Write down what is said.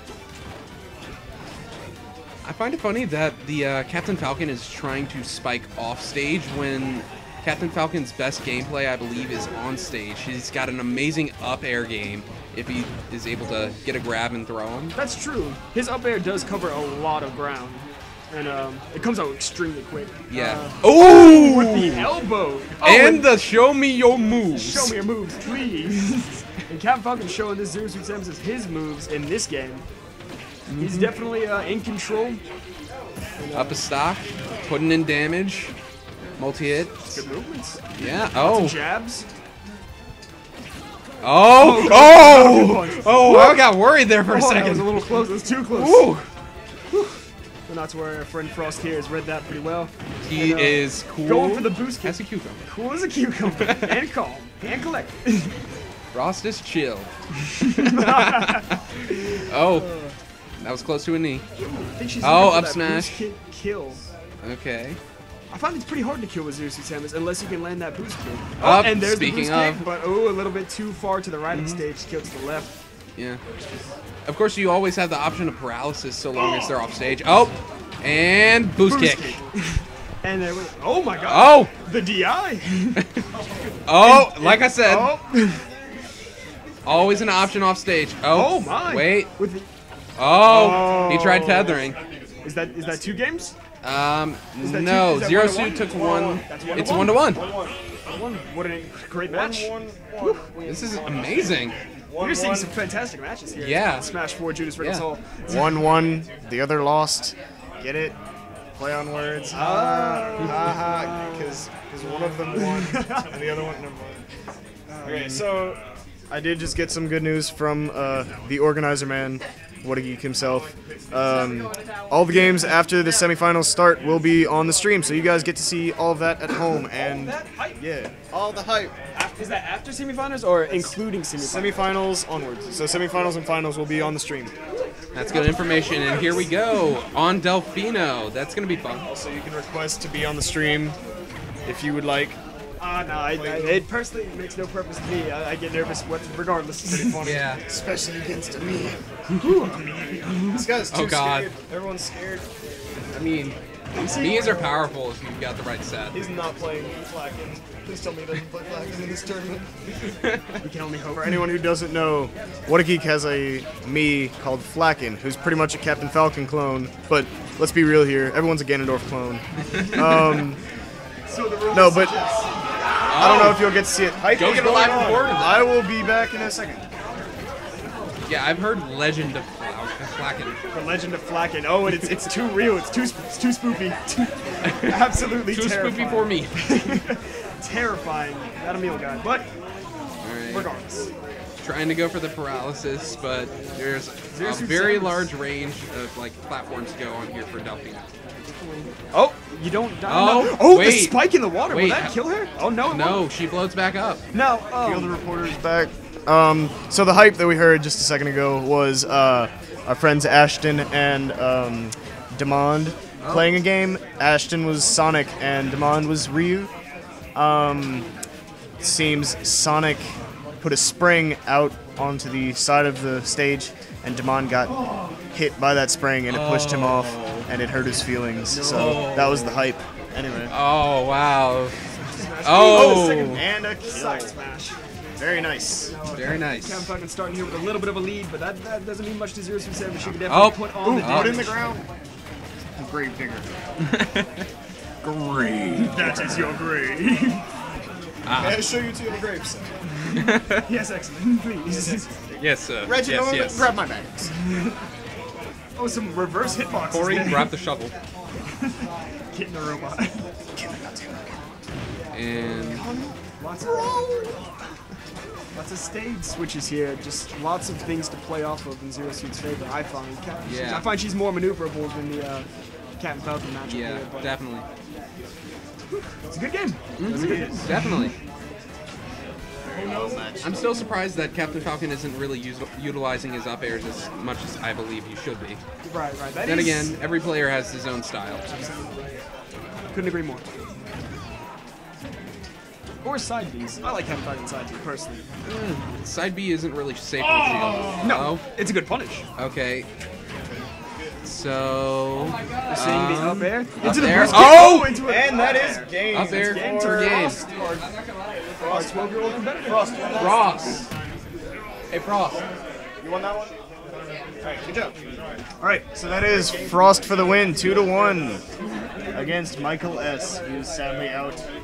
I find it funny that the uh, Captain Falcon is trying to spike off stage when Captain Falcon's best gameplay, I believe, is on stage. He's got an amazing up air game if he is able to get a grab and throw him. That's true. His up air does cover a lot of ground. And um, it comes out extremely quick. Yeah. Uh, oh! with the elbow. Oh, and the show me your moves. Show me your moves, please. and Captain Falcon showing this Zero Suit Samus his moves in this game. He's Mm-hmm. definitely uh, in control. Up a stock, putting in damage, multi hit. Good movements. Yeah. Oh. Jabs. Oh. Oh. punch. Oh. I got worried there for a second. that was a little close. It was too close. Ooh. And that's where our friend Frost here has read that pretty well. He And, uh, is cool. Going for the boost kick. As a cucumber. Cool as a cucumber. and calm. And collected. Frost is chill. oh. That was close to a knee. Oh, up smash. kill. Okay. I find it's pretty hard to kill with Suit Samus unless you can land that boost kick. Oh, Up, and there's speaking the boost of. Mm-hmm. kick, but oh, a little bit too far to the right of the stage. Kill to the left. Yeah. Of course, you always have the option of paralysis so long as they're off stage. Oh. And boost, Boost kick. And there we Oh my god. Oh. The DI. Oh. Like I said, oh. always an option off stage. Oh. Oh my. Wait. With the, Oh. He tried Oh. tethering. is that is that two games? Um. Is that two- No. is Zero one Suit one? took One one. one. That's one to It's one. one to one. One. What a great match. This is amazing. We're seeing some fantastic matches here. Yeah. Smash 4 Judice Rickels Yeah. Hall. One won, the other lost. Get it? Play on words. Ah, ha because one of them won and the other one never mind. Okay, so I did just get some good news from uh, the organizer man, What a Geek himself. Um, all the games after the semifinals start will be on the stream, so you guys get to see all of that at home. And yeah, all the hype. Is that after semifinals or including semifinals? Semifinals onwards. So semifinals and finals will be on the stream. That's good information. And here we go on Delfino. That's gonna be fun. Also, you can request to be on the stream if you would like. Ah, no, I, I, it personally makes no purpose to me. I, I get nervous what, regardless. It's pretty funny. Yeah. Especially against a me. this guy's too Oh, God. scared. Everyone's scared. I mean, knees are powerful if you've got the right set. He's not playing Flacken. Please tell Mii he doesn't play Flacken in this tournament. We can only hope. For anyone who doesn't know, What a Geek has a me called Flacken, who's pretty much a Captain Falcon clone. But let's be real here, everyone's a Ganondorf clone. Um, So the no, but I don't know if oh. you'll get to see it. Hype Go get a live on. report of that. I will be back in a second. Yeah, I've heard Legend of Flacken. The Legend of Flacken. Oh, and it's, it's too real. It's too it's too spoopy. Too, absolutely Too terrifying. spoopy for me. Terrifying. Not a meal guy, but Alright. regardless. Trying to go for the paralysis, but there's a very Samus. large range of like platforms to go on here for Delfino. Oh, you don't die. Oh, no. oh, the spike in the water. Wait, Will that kill her? Oh no, it No, she floats back up. won't. No. Oh. Field reporters back. Um, so the hype that we heard just a second ago was uh, our friends Ashton and um, Demond playing a game. Ashton was Sonic and Demond was Ryu. Um, seems Sonic put a spring out onto the side of the stage, and Demond got hit by that spring, and it pushed him off, and it hurt his feelings. So that was the hype. Anyway. Oh wow. Oh, Oh. And a Side kill. smash. Very nice. very nice. Cap Falcon starting here with a little bit of a lead, but that, that doesn't mean much to Zero Suit Samus. She could Oh. definitely put on the Oh. Put in the damage. ground. Grave digger. grave. That is your grave. May I show you to the grapes? yes, excellent. Please. Yes, sir. Reggie, yes, yes. grab my bags. Oh, some reverse hitboxes. Corey, there. grab the shovel. Get in the robot. And Lots of, lots of stage switches here. Just lots of things to play off of in Zero Suit's favor. I find. She's- Yeah. I find she's more maneuverable than the uh, Captain Falcon matchup. yeah, but definitely. It's a good game. Mm-hmm. It's a good game. Definitely. No. I'm still surprised that Captain Falcon isn't really utilizing his up airs as much as I believe he should be. Right, right. That Then is- again, every player has his own style. couldn't agree more. Or side Bs. I like having Falcon side B personally. Mm, side B isn't really safe oh! with shield. No, oh. it's a good punish. Oh, okay. So. We're seeing the um, up air up into the air. Oh! into it. And that is game. Up air game for to game. Our 12 year old competitor. Frost. Hey, Frost. You won that one? Alright, good job. Alright, so that is Frost for the win, 2 to 1 against Michael S., who's sadly out.